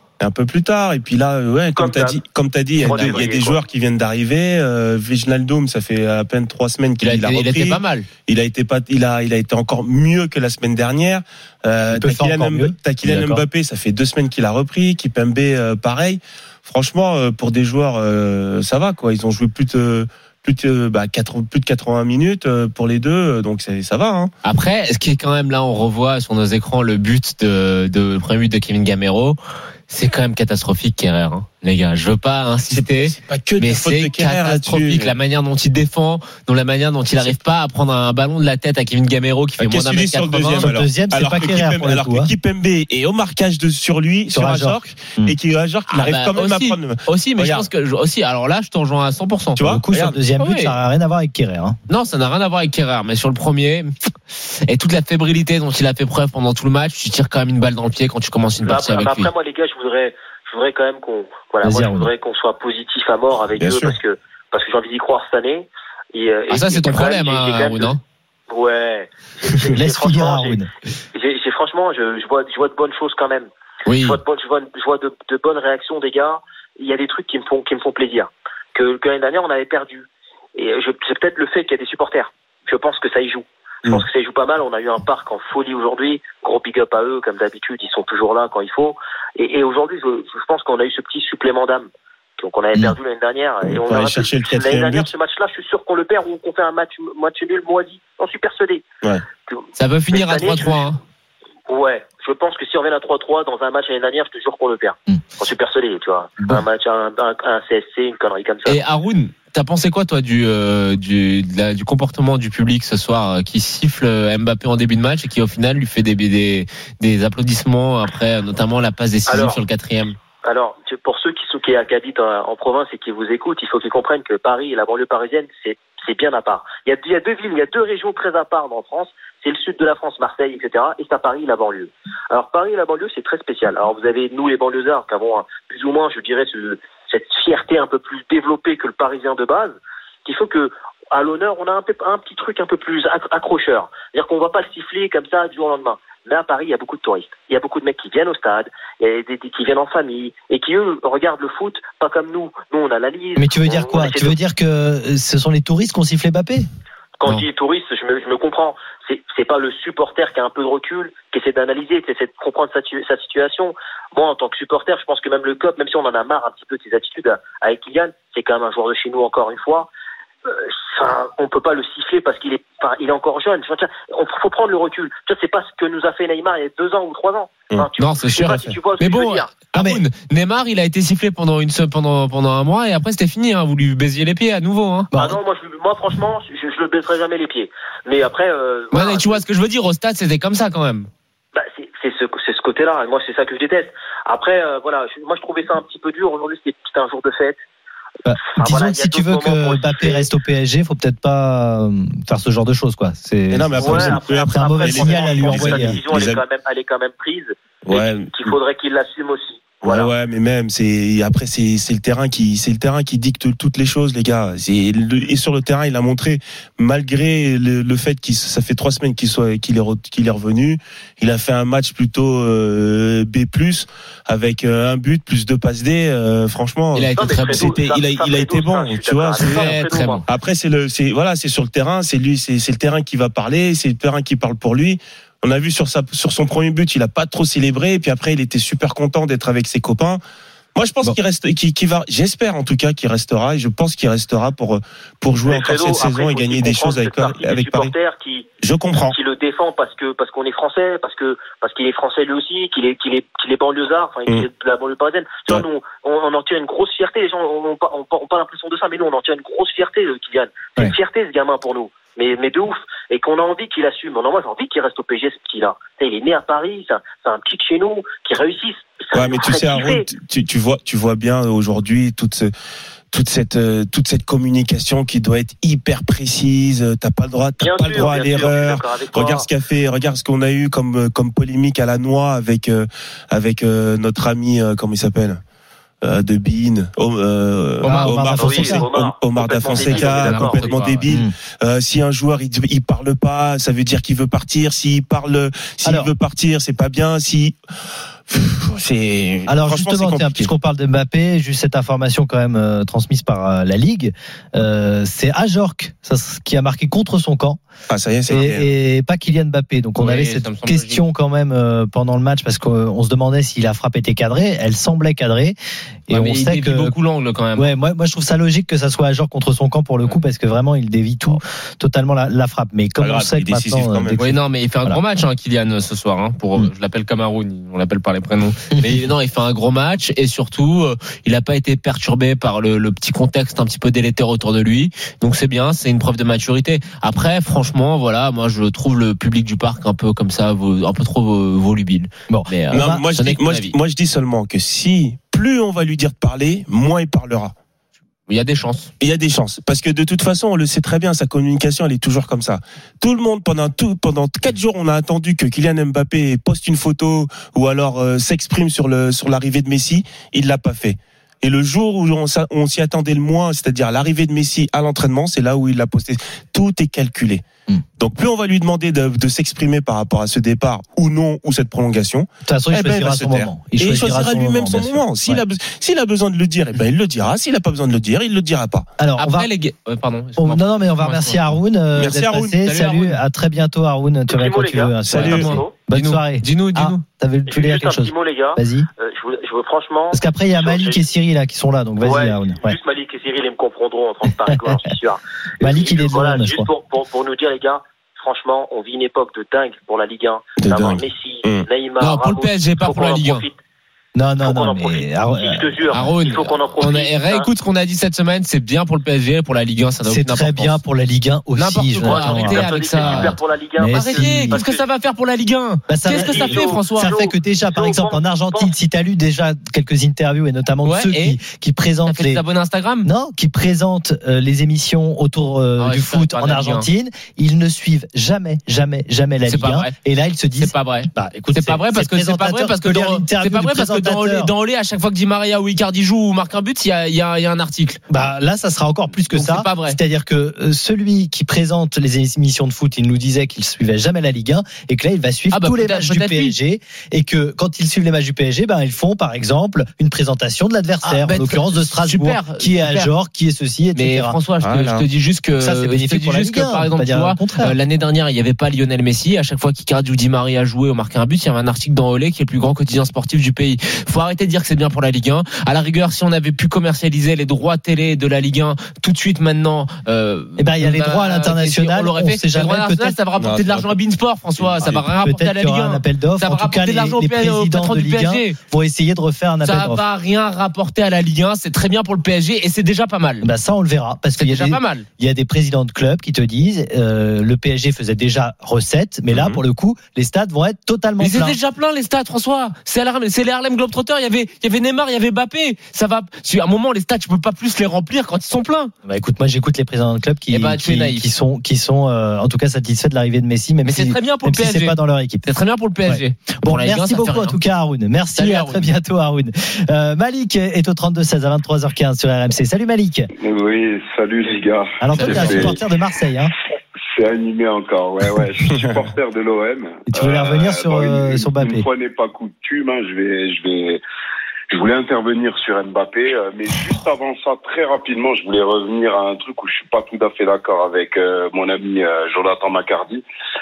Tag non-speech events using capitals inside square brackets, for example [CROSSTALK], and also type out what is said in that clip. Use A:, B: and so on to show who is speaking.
A: Un peu plus tard. Et puis là, euh, ouais, comme t'as
B: d'hab.
A: dit, comme t'as dit, il y a,
B: Trois
A: des- il y a des
B: quoi.
A: joueurs qui viennent d'arriver. Euh, Wijnaldum, ça fait à peine trois semaines
C: Il
A: qu'il
C: a,
A: a,
C: été, il
A: repris.
C: était pas mal.
A: Il a été pas, il a, il a été encore mieux que la semaine dernière. Euh, t'as Kylian. Mbappé, ça fait deux semaines qu'il a repris. Kipembe, euh, pareil. Franchement, euh, pour des joueurs, euh, ça va quoi. Ils ont joué plus de plus de bah, 80 plus de 80 minutes euh, pour les deux, euh, donc c'est- ça va. Hein.
C: Après, ce qui est quand même là, on revoit sur nos écrans le but de, de le premier but de Kevin Gamero? C'est quand même catastrophique, Kerrer, hein, les gars. Je veux pas insister.
A: C'est pas que
C: Mais c'est catastrophique la manière dont il défend, dont la manière dont il n'arrive pas à prendre un ballon de la tête à Kevin Gamero qui fait
A: Bah,
C: moins d'un mètre
A: sur le
C: 80.
A: deuxième
D: le
A: alors
D: deuxième, c'est
A: alors
D: pas
A: que
D: pour
A: alors
D: coup,
A: que
D: hein.
A: Kipembe est au marquage de, sur lui,
D: Sur
A: sur
D: Ajorc. Hmm.
A: et qui Ajorc, il
C: Ah
A: arrive
C: bah,
A: quand même à prendre.
C: Aussi, mais
A: Regarde.
C: je pense que aussi. Alors là, je t'en rejoins à 100%.
A: Tu vois,
D: le coup, sur le deuxième but,
C: Oui.
D: ça n'a rien à voir avec Kerrer. Hein.
C: Non, ça n'a rien à voir avec Kerrer, mais sur le premier, et toute la fébrilité dont il a fait preuve pendant tout le match, tu tires quand même une balle dans le pied quand tu commences une
B: Bah,
C: partie
B: après,
C: avec lui.
B: après, moi, les gars, je voudrais, je voudrais quand même qu'on, voilà, moi, je voudrais qu'on soit positif à mort avec
A: Bien
B: eux
A: sûr.
B: parce que, parce que j'ai envie d'y croire cette année. Et, euh,
C: Ah,
B: et-
C: ça, c'est ton problème,
B: j'ai
C: hein.
B: Ouais.
D: Laisse
B: franchement, j'ai-
D: Haroun.
B: franchement, je, je vois, je vois de bonnes choses quand même.
C: Oui.
B: Je vois, de bonnes, je vois, je vois de, de bonnes réactions des gars. Il y a des trucs qui me font, qui me font plaisir. Que, que l'année dernière, on avait perdu. Et je, c'est peut-être le fait qu'il y a des supporters. Je pense que ça y joue. Je
A: Mm.
B: pense que ça y joue pas mal. On a eu un parc en folie aujourd'hui. Gros big up à eux, comme d'habitude. Ils sont toujours là quand il faut. Et, et aujourd'hui, je, je pense qu'on a eu ce petit supplément d'âme qu'on avait
D: Mm.
B: perdu l'année dernière. Et
A: On
B: on
A: va aller
B: aura
A: chercher le
B: L'année dernière,
A: but.
B: ce match-là, je suis sûr qu'on le perd ou qu'on fait un match, match nul moisi. J'en suis persuadé.
A: Ouais.
C: Ça peut finir à
B: cette année,
C: 3-3. hein.
B: Ouais, je pense que si on revient à 3-3 dans un match l'année dernière, je te jure qu'on le perd.
D: Mm.
B: J'en suis persuadé, tu vois.
D: Bon.
B: Un match, un, un, un CSC, une connerie comme ça.
C: Et Haroun, t'as pensé quoi, toi, du, euh, du, la- du comportement du public ce soir euh, qui siffle euh, Mbappé en début de match et qui, au final, lui fait des, des, des applaudissements après, notamment la passe décisive
B: Alors,
C: sur le quatrième?
B: Alors, pour ceux qui sont qui, qui habitent en, en province et qui vous écoutent, il faut qu'ils comprennent que Paris et la banlieue parisienne, c'est c'est bien à part. Il y, a, il y a deux villes, il y a deux régions très à part en France. C'est le sud de la France, Marseille, etc. Et c'est à Paris, la banlieue. Alors Paris la banlieue, c'est très spécial. Alors vous avez nous les banlieusards qui avons un- plus ou moins, je dirais, ce- cette fierté un peu plus développée que le Parisien de base, qu'il faut que à l'honneur, on a un, peu, un petit truc un peu plus acc- accrocheur. C'est-à-dire qu'on va pas le siffler comme ça du jour au lendemain. Mais à Paris, il y a beaucoup de touristes. Il y a beaucoup de mecs qui viennent au stade, des, des- qui viennent en famille et qui eux regardent le foot pas comme nous. Nous, on a la lise.
D: Mais tu veux
B: on-
D: dire quoi Tu
B: de-
D: veux dire que euh, ce sont les touristes qui ont sifflé Mbappé?
B: Quand
C: Non.
B: je dis touriste, je me, je me C'est, pas le supporter qui a un peu de recul, qui essaie d'analyser, qui essaie de comprendre sa, tu- sa situation. Moi, en tant que supporter, je pense que même le COP, même si on en a marre un petit peu de ses attitudes avec Kylian, c'est quand même un joueur de chez nous encore une fois. Euh, ça, on peut pas le siffler parce qu'il est, enfin, il est encore jeune. Enfin, tiens, on faut prendre le recul. Vois, c'est pas ce que nous a fait Neymar il y a deux ans ou trois ans. Enfin, tu-
C: Non, c'est sûr.
B: pas si tu vois ce
C: Mais bon.
D: Ah, mais-
C: Haroun, Neymar, il a été sifflé pendant une pendant pendant un mois et après c'était fini. Hein, vous lui baisiez les pieds à nouveau. Hein.
B: Ah non, moi, je, moi franchement, je, je le baisserai jamais les pieds. Mais après, euh,
C: Ouais,
B: voilà.
C: mais tu vois ce que je veux dire au stade, c'était comme ça quand même.
B: Bah, c'est ce, c'est ce côté-là. Moi, c'est ça que je déteste. Après, euh, voilà, je- moi, je trouvais ça un petit peu dur. Aujourd'hui, c'était un jour de fête.
D: Bah,
B: Ah,
D: disons
B: voilà,
D: que
B: il
D: si tu veux que Mbappé reste au PSG, faut peut-être pas euh, faire ce genre de choses, quoi. C'est
A: Mais non, mais après,
B: Ouais,
A: vous-
B: après,
D: après un mauvais
B: après,
D: signal à lui envoyer.
B: Sa décision, elle, est quand même, elle est quand même prise.
A: Ouais.
B: Qu'il faudrait qu'il l'assume aussi.
A: Ouais,
B: Voilà.
A: ouais, mais même c'est après c'est c'est le terrain qui c'est le terrain qui dicte toutes les choses, les gars. C'est et sur le terrain, il a montré malgré le, le fait qu'il ça fait trois semaines qu'il soit qu'il est re- qu'il est revenu, il a fait un match plutôt euh, B+ avec euh, un but plus deux passes D. euh, franchement,
C: Il a été très bon.
A: Il a- il a été bon, tu vois,
C: très, très bon.
A: Après c'est le c'est voilà c'est sur le terrain c'est lui c'est c'est le terrain qui va parler c'est le terrain qui parle pour lui on a vu sur sa sur son premier but il a pas trop célébré et puis après il était super content d'être avec ses copains Moi, je pense
D: Bon.
A: qu'il reste, qu'il qu'il va, j'espère en tout cas qu'il restera et je pense qu'il restera pour pour jouer
B: Mais
A: encore
B: Fredo,
A: cette
B: après,
A: saison et gagner des choses avec
B: des
A: avec Paris.
B: qui,
A: Je comprends.
B: qui le défend parce que parce qu'on est français, parce que parce qu'il est français lui aussi, qu'il est qu'il est qu'il est banlieusard, enfin qu'il
A: Mm.
B: est de la banlieue parisienne. Tu vois, nous, on, on en tire une grosse fierté. Les gens ont pas, ont pas, l'impression de ça, mais nous, on en tire une grosse fierté de Kylian. C'est
D: Ouais.
B: une fierté ce gamin pour nous. Mais, mais de ouf. Et qu'on a envie qu'il assume. Non, moi, j'ai envie qu'il reste au PSG, ce petit-là. Tu sais, Il est né à Paris, c'est un, petit de chez nous, qui réussisse.
A: Ouais, mais tu sais, tu, tu vois, tu vois bien aujourd'hui toute ce, toute cette euh, toute cette communication qui doit être hyper précise. euh, T'as pas le droit, t'as pas le droit à l'erreur. Regarde ce qu'a fait, regarde ce qu'on a eu comme euh, comme polémique à la noix avec euh, avec euh, notre ami euh, comment il s'appelle? De Bean, euh,
D: Omar-
A: Omar,
D: Omar
A: Da Fonseca,
B: Fonseca.
A: Omar, Omar Da
B: Complètement
A: Fonseca,
B: débile.
D: Mm.
A: Euh, si un joueur il, il parle pas, ça veut dire qu'il veut partir. S'il parle, s'il veut partir, c'est pas bien. Si c'est
D: Alors justement, puisqu'on parle de Mbappé, juste cette information quand même euh, transmise par euh, la Ligue, euh, c'est Ajorc ça, qui a marqué contre son camp
A: Ah ça y est, c'est clair.
D: et, et pas Kylian Mbappé. Donc on
C: Oui,
D: avait cette question quand même euh, pendant le match parce qu'on se demandait si la frappe était cadrée. Elle semblait cadrée et
C: Ouais,
D: on
C: il
D: sait
C: dévie
D: que
C: beaucoup l'angle quand même.
D: Ouais, moi, moi je trouve ça logique que ça soit Ajorc contre son camp pour le coup parce que vraiment il dévie tout totalement la, la frappe. Mais comme
A: Pas
D: on
A: grave,
D: sait
A: il est
D: que
A: décisif
D: maintenant,
A: quand même.
D: dès-
C: Oui, non, mais il fait un
D: Voilà.
C: gros match, hein, Kylian, ce soir. Hein, pour,
D: Mm.
C: Je l'appelle Cameroun, on l'appelle par les prénoms. [LAUGHS] mais non, il fait un gros match et surtout, euh, il n'a pas été perturbé par le, le petit contexte un petit peu délétère autour de lui. Donc c'est bien, c'est une preuve de maturité. Après, franchement, voilà, moi je trouve le public du parc un peu comme ça, un peu trop euh, volubile.
D: Bon.
C: mais euh,
A: Non, moi, je dis, je, moi, je dis seulement que si plus on va lui dire de parler, moins il parlera.
C: Il y a des chances.
A: Il y a des chances. Parce que de toute façon, on le sait très bien, sa communication, elle est toujours comme ça. Tout le monde, pendant tout, pendant quatre jours, on a attendu que Kylian Mbappé poste une photo ou alors euh, s'exprime sur le, sur l'arrivée de Messi. Il l'a pas fait. Et le jour où on, s'y attendait le moins, c'est-à-dire l'arrivée de Messi à l'entraînement, c'est là où il l'a posté. Tout est calculé.
D: Hmm.
A: Donc plus on va lui demander de, de s'exprimer par rapport à ce départ ou non ou cette prolongation,
D: de toute façon, il
A: eh ben, il
D: choisira
A: va se
D: moment.
A: et il choisira lui-même son moment. S'il
D: Ouais.
A: a, be- s'il a besoin de le dire, eh ben, il le dira. S'il a pas besoin de le dire, il le dira pas.
D: Alors, on va
C: les ouais, pardon.
D: Non, non, mais on va remercier. Haroun euh,
A: Merci,
D: d'être
A: Haroun.
D: passé.
C: Salut,
D: Salut,
C: Haroun.
D: à très bientôt, Haroun. Tu reviens
B: Dis-moi,
D: quand
B: les
D: tu veux.
A: Salut.
D: Bonne
C: Dis-nous,
D: soirée.
C: Dis-nous,
D: Ah,
C: dis-nous.
D: t'avais- tu voulais dire quelque
B: un
D: chose
B: petit mot, les gars.
D: Vas-y.
B: Euh, je, voulais- je veux franchement.
D: Parce qu'après, il y a Malik et Cyril là, qui sont là, donc vas-y,
B: Ouais,
D: Haroun. Ouais.
B: Juste Malik et Cyril, ils me comprendront en train de parler, quoi, [LAUGHS] j'en suis sûr.
D: Malik, il est de
B: voilà,
D: je
B: juste
D: crois.
B: pour, pour, pour nous dire, les gars, franchement, on vit une époque de dingue pour la Ligue 1.
A: De.
B: Messi,
A: Mm.
B: Neymar,
C: Non, pour le
B: Ramos,
C: PSG, pas pour la Ligue 1.
B: profite.
D: Non, non, non, mais
B: jure,
C: Haroun,
B: il faut qu'on en
C: on
B: profite.
C: a,
B: hein.
C: réécoute ce qu'on a dit cette semaine, c'est bien pour le PSG, pour la Ligue 1, ça n'a
D: c'est très bien pour la Ligue 1 aussi.
C: Arrêtez
D: hein.
C: avec ça.
B: super pour la Ligue 1.
D: Mais
B: parce
D: si.
B: que-
C: Arrêtez, qu'est-ce que ça va faire pour la Ligue 1
D: Bah,
C: Qu'est-ce que ça fait, François?
D: Ça fait que déjà, par exemple, en Argentine, si tu as lu déjà quelques interviews et notamment ceux
C: et
D: qui, qui
C: T'as
D: présentent les,
C: abonnés Instagram?
D: Non, qui présentent euh, les émissions autour euh,
C: Ah
D: du foot en
C: de la Ligue 1.
D: Argentine, ils ne suivent jamais, jamais, jamais la Ligue
C: pas
D: 1.
C: vrai.
D: Et là, ils se disent,
C: C'est pas vrai.
D: bah, écoute,
C: C'est pas vrai parce que c'est pas vrai parce que dans, c'est pas vrai parce que dans Olé, dans Olé, à chaque fois que Di Maria ou Icardi joue ou marque un but, il y a, il y a, il y a un article.
D: Bah là, ça sera encore plus que
C: Donc,
D: ça.
C: c'est pas vrai.
D: C'est-à-dire que euh, celui qui présente les émissions de foot, il nous disait qu'il suivait jamais la Ligue 1 et que là, il va suivre
C: Ah bah,
D: tous les matchs du. PSG et que quand ils suivent les matchs du PSG, ben ils font par exemple une présentation de l'adversaire,
C: Ah, bah,
D: en l'occurrence de Strasbourg,
C: super,
D: qui est à. Jor, qui est ceci, etc.
C: Mais François, je te,
A: Voilà.
C: je te dis juste que,
D: Ça, c'est
C: je te
D: bénéfique
C: dis
D: pour la
C: juste
D: Ligue
C: que
D: 1,
C: par exemple, tu vois, euh, l'année dernière, il n'y avait pas Lionel Messi. À chaque fois qu'Icardi ou Di Maria jouait ou marquait un but, il y avait un article dans Olé qui est le plus grand quotidien sportif du pays. Faut arrêter de dire que c'est bien pour la Ligue 1. À la rigueur, si on avait pu commercialiser les droits télé de la Ligue 1 tout de suite maintenant, euh,
D: Eh ben, il y a les droits à l'international,
C: On l'aurait fait.
D: sait jamais,
C: droits à l'international,
D: peut-être-
C: ça va rapporter
A: Non,
C: de l'argent à Beansport, François. Ça va rien rapporter à la Ligue
D: aura un
C: 1.
D: appel d'offres.
C: Ça
D: En
C: va
D: tout cas,
C: rapporter
D: les,
C: de l'argent au patron
D: de
C: du
D: Ligue 1
C: PSG.
D: vont essayer de refaire un appel
C: Ça
D: d'offres.
C: va rien rapporter à la Ligue 1. C'est très bien pour le PSG et c'est déjà pas mal.
D: Bah ça, on le verra parce
C: C'est
D: qu'il y a
C: déjà pas mal.
D: il y a des présidents de clubs qui te disent euh, le PSG faisait déjà recette, mais là
A: Mhm.
D: pour le coup les stades vont être totalement
C: Mais
D: pleins.
C: c'était déjà plein les stades, François. C'est les Harlem Globetrotters. Il y avait, il y avait Neymar, il y avait Mbappé. Ça va. À un moment, les stades, tu peux pas plus les remplir quand ils sont pleins.
D: Bah écoute, moi j'écoute les présidents de clubs qui,
C: Eh bah, es
D: qui, sont qui sont euh, en tout cas satisfaits de l'arrivée de Messi, même
C: Mais
D: si
C: c'est très bien pour le
D: si c'est
C: PSG.
D: pas dans leur équipe.
C: C'est très bien pour le PSG.
D: Bon,
C: Pour la Ligue 1,
D: merci beaucoup en tout cas Haroun. Merci
C: Salut,
D: à
C: Haroun.
D: très bientôt Haroun. Euh, Malik est au 32 16 à 23h15 sur RMC. Salut Malik.
E: Oui, salut les gars.
D: Alors toi tu es un supporter de Marseille hein.
E: C'est animé encore, ouais, ouais. Je suis [LAUGHS] supporter de l'OM.
D: Et tu voulais revenir sur, euh,
E: une,
D: sur Mbappé.
E: Une fois n'est pas coutume, hein, je vais, je vais, je voulais intervenir sur Mbappé, euh, mais juste avant ça, très rapidement, je voulais revenir à un truc où je suis pas tout à fait d'accord avec euh, mon ami euh, Jonathan Macardy.